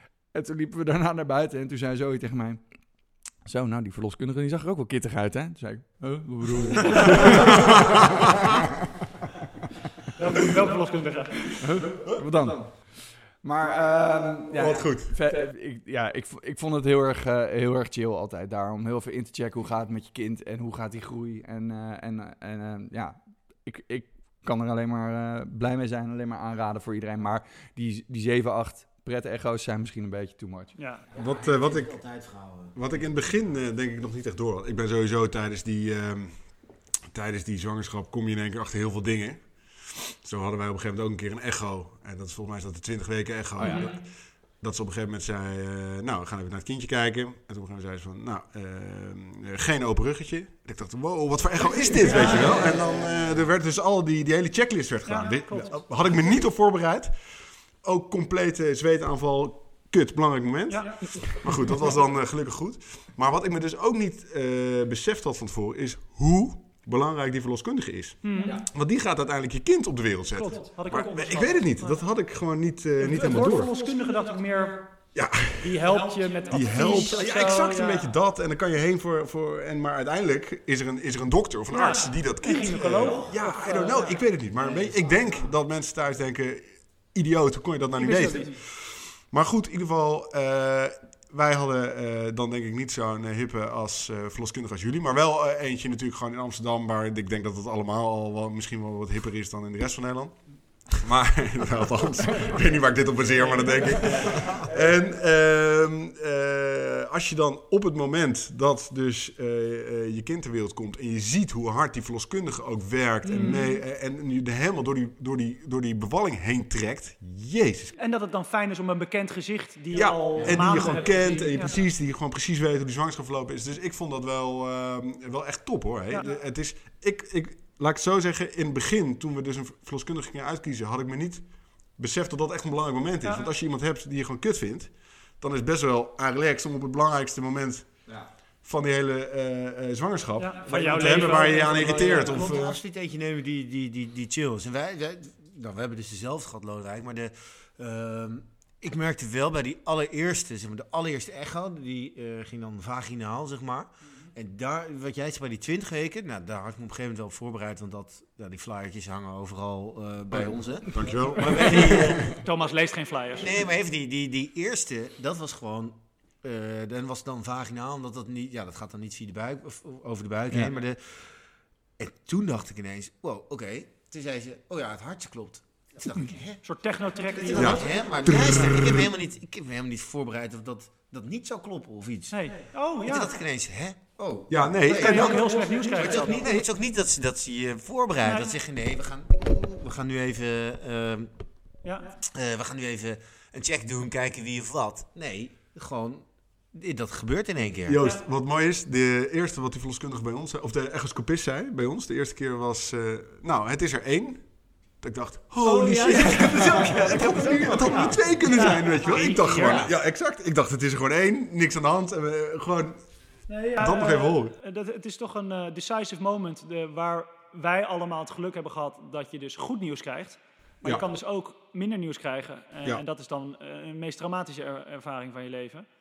En toen liepen we daarna naar buiten. En toen zei Zoe tegen mij... Zo, nou, die verloskundige die zag er ook wel kittig uit, hè? Toen zei ik, huh, wat bedoel je? Welke verloskundige? wat dan? Maar, ehm, ja, Wat goed. Ik, ja, ik, ik vond het heel erg, eh, heel erg chill altijd daar. Om heel veel in te checken hoe gaat het met je kind en hoe gaat die groei. En, eh, en, en eh, ja, ik, ik kan er alleen maar blij mee zijn. Alleen maar aanraden voor iedereen. Maar die, die 7, 8 pret-echo's zijn misschien een beetje too much. Ja. Wat, eh, wat, ik, wat ik in het begin eh, denk ik nog niet echt door had. Ik ben sowieso tijdens die, ehm, tijdens die zwangerschap kom je in één keer achter heel veel dingen. Zo hadden wij op een gegeven moment ook een keer een echo. En dat is volgens mij is dat de 20 weken echo. Oh ja. dat, dat ze op een gegeven moment zei, eh, nou, we gaan even naar het kindje kijken. En toen zei ze van, nou, eh, eh, geen open ruggetje. En ik dacht, wow, wat voor echo is dit, weet je wel? En dan eh, er werd dus al die, die hele checklist werd gedaan. Dit- had ik me niet op voorbereid. Ook complete zweetaanval. Kut, belangrijk moment. Ja. Maar goed, dat was dan eh, gelukkig goed. Maar wat ik me dus ook niet eh, beseft had van tevoren, is hoe belangrijk die verloskundige is. Want die gaat uiteindelijk je kind op de wereld zetten. Hmm. Klopt, had ik Maar ook ik weet het niet. Dat had ik gewoon niet, eh, niet helemaal door. verloskundige dacht ik meer... Ja. Die helpt je met Die helpt. Ja, exact een ja. beetje dat. En dan kan je heen voor. voor en, maar uiteindelijk is er, een, is er een dokter of een Ja. arts die dat kind. Een gynaecoloog. ja, I don't know. Ik weet het niet. Maar ik denk dat mensen thuis denken: idioot, hoe kon je dat nou Ik niet weten? niet. Maar goed, in ieder geval, eh, wij hadden eh, dan denk ik niet zo'n eh, hippe als eh verloskundige als jullie. Maar wel eentje natuurlijk gewoon in Amsterdam, waar ik denk dat het allemaal al wel, misschien wel wat hipper is dan in de rest van Nederland. Maar, althans, ik weet niet waar ik dit op baseer, maar dat denk ik. En ehm, eh, als je dan op het moment dat dus eh, eh, je kind ter wereld komt en je ziet hoe hard die verloskundige ook werkt en, mee, eh, en je helemaal door die, door, die, door die bevalling heen trekt, jezus En dat het dan fijn is om een bekend gezicht die je ja, al en die je gewoon kent en je Ja. precies, die je gewoon precies weet hoe die zwangerschap verlopen is. Dus ik vond dat wel, ehm, wel echt top hoor. Ja. Het is, ik, ik, laat ik het zo zeggen, in het begin, toen we dus een verloskundige gingen uitkiezen, had ik me niet beseft dat dat echt een belangrijk moment is. Ja. Want als je iemand hebt die je gewoon kut vindt, dan is het best wel aan relaxed om op het belangrijkste moment van die hele eh, eh, zwangerschap, Ja, van jouw te hebben waar je je aan irriteert. Ja, Of, eh, absoluut eentje nemen die, die, die, die chill is. En wij, wij nou, we hebben dus dezelfde gehad, Lodewijk. Maar de, ehm, ik merkte wel bij die allereerste, zeg maar, de allereerste echo, die eh, ging dan vaginaal, zeg maar. En daar, wat jij zei bij die 20 weken, nou, daar had ik me op een gegeven moment wel op voorbereid. Want dat, ja, die flyertjes hangen overal eh, bij ons, hè. dankjewel. Maar die, eh, Thomas leest geen flyers. Nee, maar even die, die, die eerste, dat was gewoon. eh dan was het dan vaginaal, omdat dat niet. Ja, dat gaat dan niet via de buik of over de buik Ja. heen. Maar de, en toen dacht ik ineens: wow, oké. Toen zei ze: oh ja, het hartje klopt. Toen dacht ik: hè? Een soort technotrack Ja. ik, hè? Maar luister, ik heb, me helemaal niet, ik heb me helemaal niet voorbereid of dat, dat niet zou kloppen of iets. Nee. Oh En toen ja. dacht ik ineens: hè? Oh. Ja, nee. En ook heel slecht nieuws krijgen. het is, ook niet, het is ook niet dat ze, dat ze je voorbereiden. Nee. Dat ze zeggen: nee, we gaan, we gaan nu even. ehm, Ja. eh, we gaan nu even een check doen, kijken wie of wat. Nee, gewoon, dit- dat gebeurt in één keer. Joost, wat mooi is, de eerste wat die verloskundige bij ons zei, of de echoscopist zei bij ons, de eerste keer was, eh, nou, het is er één. Dat ik dacht, holy Oh, ja, shit, ja. het het had er het had er twee kunnen zijn, weet je wel. Ik dacht gewoon, Ja. ja, exact. Ik dacht, het is er gewoon één, niks aan de hand. En we, gewoon, Nee, ja, Dat nog eh, even horen. eh, Dat, het is toch een eh, decisive moment de, waar wij allemaal het geluk hebben gehad dat je dus goed nieuws krijgt. Maar Ja. je kan dus ook minder nieuws krijgen. Ja. En dat is dan een meest dramatische er- ervaring van je leven.